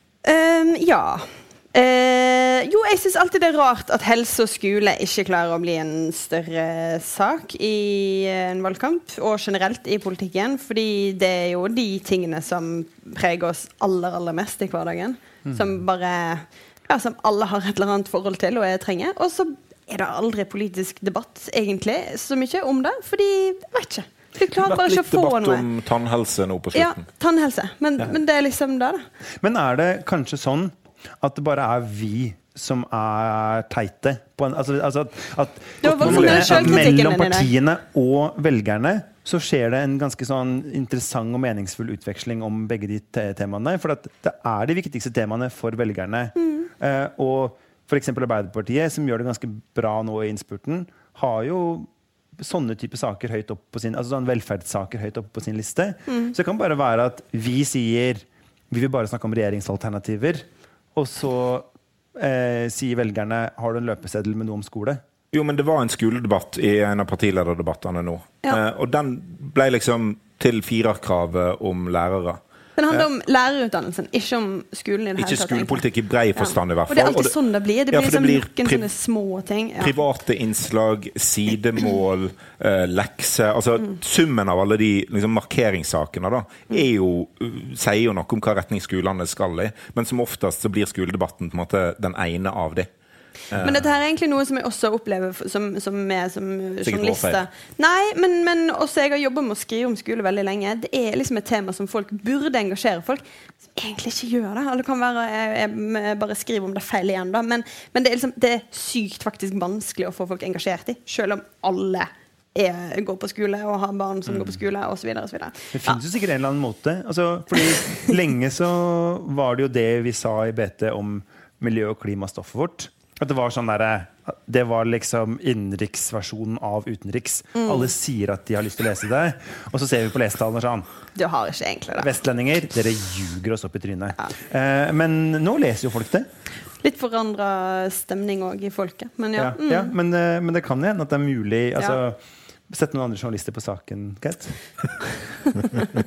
Um, ja. Uh, jo, jeg syns alltid det er rart at helse og skole ikke klarer å bli en større sak i en valgkamp, og generelt i politikken. Fordi det er jo de tingene som preger oss aller, aller mest i hverdagen. Mm. Som bare ja, Som alle har et eller annet forhold til og jeg trenger. Og så er det aldri politisk debatt, egentlig, så mye om det. Fordi jeg vet ikke. Du klarer bare ikke å få noe. Litt debatt om tannhelse nå på slutten. Ja, tannhelse. Men, ja. men, det er liksom det, da. Men er det kanskje sånn at det bare er vi som er teite? En, altså, altså at, at, at mellom partiene og velgerne så skjer det en ganske sånn interessant og meningsfull utveksling om begge de te temaene. For det er de viktigste temaene for velgerne. Mm. Eh, og f.eks. Arbeiderpartiet, som gjør det ganske bra nå i innspurten, har jo sånne type saker høyt opp på sin, altså sånn velferdssaker høyt opp på sin liste. Mm. Så det kan bare være at vi sier vi vil bare snakke om regjeringsalternativer, og så eh, sier velgerne har du en løpeseddel med noe om skole. Jo, men det var en skoledebatt i en av partilederdebattene nå. Ja. Eh, og den ble liksom til firerkravet om lærere. Den handler om lærerutdannelsen, ikke om skolen. i det Ikke skolepolitikk i brei forstand, i hvert fall. Og det er alltid sånn det blir. Det blir, ja, det blir sånne små ting. Private innslag, sidemål, uh, lekser Altså mm. summen av alle de liksom, markeringssakene da, er jo, sier jo noe om hva retning skolene skal i. Men som oftest så blir skoledebatten på en måte den ene av de. Men dette her er egentlig noe som jeg også opplever som, som, med, som journalister. Nei, men, men, også jeg har jobba med å skrive om skole veldig lenge. Det er liksom et tema som folk burde engasjere folk, som egentlig ikke gjør det. Eller kan være jeg, jeg bare skriver om det feil igjen, da. Men, men det, er liksom, det, er sykt faktisk vanskelig å få folk engasjert i, selv om alle er, går på skole og har barn som mm. går på skole osv. Det finnes jo sikkert en eller annen måte. Altså, fordi Lenge så var det jo det vi sa i BT om miljø- og klimastoffet vårt. At det var sånn derre det var liksom innenriksversjonen av utenriks. Mm. Alle sier at de har lyst til å lese det, og så ser vi på lesetallene sånn. Du har ikke egentlig det. Vestlendinger, dere ljuger oss opp i trynet. Ja. Eh, men nå leser jo folk det. Litt forandra stemning òg i folket. Men ja. ja, mm. ja men, eh, men, det kan hende at det er mulig altså, Sett noen andre journalister på saken, Kate.